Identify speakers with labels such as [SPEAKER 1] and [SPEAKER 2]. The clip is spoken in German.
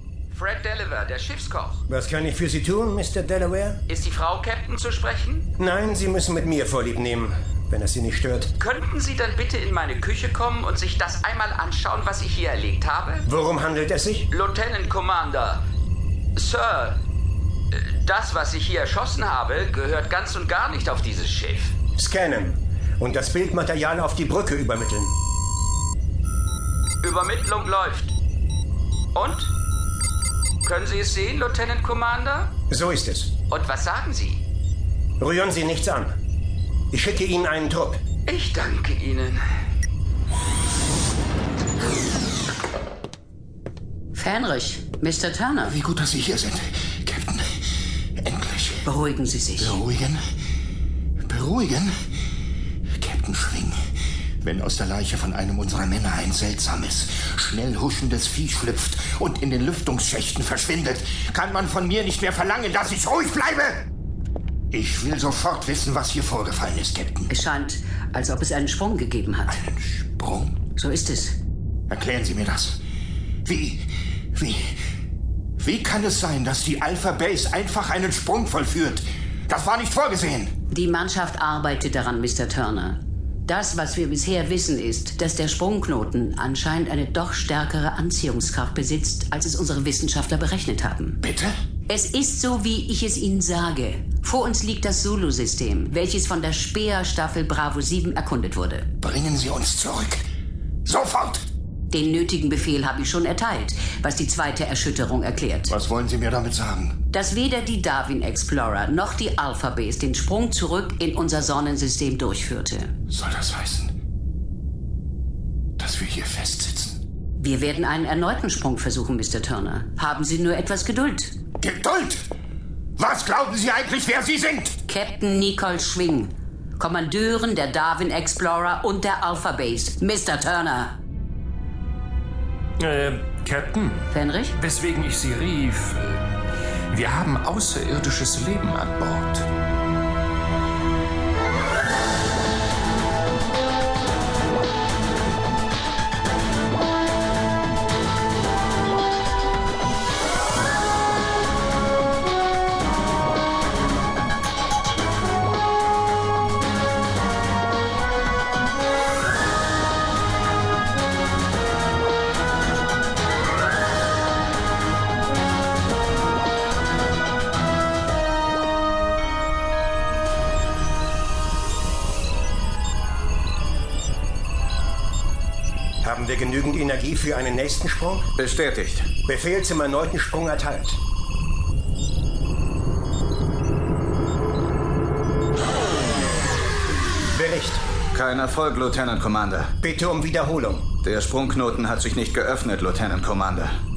[SPEAKER 1] Fred Delaware, der Schiffskoch.
[SPEAKER 2] Was kann ich für Sie tun, Mr. Delaware?
[SPEAKER 1] Ist die Frau Captain zu sprechen?
[SPEAKER 2] Nein, Sie müssen mit mir Vorlieb nehmen, wenn es Sie nicht stört.
[SPEAKER 1] Könnten Sie dann bitte in meine Küche kommen und sich das einmal anschauen, was ich hier erlegt habe?
[SPEAKER 2] Worum handelt es sich?
[SPEAKER 1] Lieutenant Commander, Sir, äh, das, was ich hier erschossen habe, gehört ganz und gar nicht auf dieses Schiff.
[SPEAKER 2] Scannen und das Bildmaterial auf die Brücke übermitteln.
[SPEAKER 1] Übermittlung läuft. Und? Können Sie es sehen, Lieutenant Commander?
[SPEAKER 2] So ist es.
[SPEAKER 1] Und was sagen Sie?
[SPEAKER 2] Rühren Sie nichts an. Ich schicke Ihnen einen Trupp.
[SPEAKER 1] Ich danke Ihnen.
[SPEAKER 3] Fenrich, Mr. Turner,
[SPEAKER 4] Wie gut, dass Sie hier sind, Captain. Endlich.
[SPEAKER 3] beruhigen Sie sich.
[SPEAKER 4] Beruhigen? Beruhigen? Captain Schwing, wenn aus der Leiche von einem unserer Männer ein seltsames, schnell huschendes Vieh schlüpft und in den Lüftungsschächten verschwindet, kann man von mir nicht mehr verlangen, dass ich ruhig bleibe! Ich will sofort wissen, was hier vorgefallen ist, Captain.
[SPEAKER 3] Es scheint, als ob es einen Schwung gegeben hat.
[SPEAKER 4] Einen Sprung?
[SPEAKER 3] So ist es.
[SPEAKER 4] Erklären Sie mir das. Wie, wie, wie kann es sein, dass die Alpha Base einfach einen Sprung vollführt? Das war nicht vorgesehen.
[SPEAKER 3] Die Mannschaft arbeitet daran, Mr. Turner. Das, was wir bisher wissen, ist, dass der Sprungknoten anscheinend eine doch stärkere Anziehungskraft besitzt, als es unsere Wissenschaftler berechnet haben.
[SPEAKER 4] Bitte?
[SPEAKER 3] Es ist so, wie ich es Ihnen sage. Vor uns liegt das Zulu-System, welches von der Speer-Staffel Bravo 7 erkundet wurde.
[SPEAKER 4] Bringen Sie uns zurück. Sofort!
[SPEAKER 3] Den nötigen Befehl habe ich schon erteilt, was die zweite Erschütterung erklärt.
[SPEAKER 4] Was wollen Sie mir damit sagen?
[SPEAKER 3] dass weder die Darwin Explorer noch die Alpha Base den Sprung zurück in unser Sonnensystem durchführte.
[SPEAKER 4] Soll das heißen, dass wir hier festsitzen?
[SPEAKER 3] Wir werden einen erneuten Sprung versuchen, Mr. Turner. Haben Sie nur etwas Geduld.
[SPEAKER 4] Geduld! Was glauben Sie eigentlich, wer Sie sind?
[SPEAKER 3] Captain Nicole Schwing, Kommandeurin der Darwin Explorer und der Alpha Base. Mr. Turner.
[SPEAKER 5] Äh, Captain,
[SPEAKER 3] Fenrich?
[SPEAKER 5] weswegen ich Sie rief. äh, Wir haben außerirdisches Leben an Bord.
[SPEAKER 2] Haben wir genügend Energie für einen nächsten Sprung?
[SPEAKER 6] Bestätigt.
[SPEAKER 2] Befehl zum erneuten Sprung erteilt. Bericht.
[SPEAKER 6] Kein Erfolg, Lieutenant Commander.
[SPEAKER 2] Bitte um Wiederholung.
[SPEAKER 6] Der Sprungknoten hat sich nicht geöffnet, Lieutenant Commander.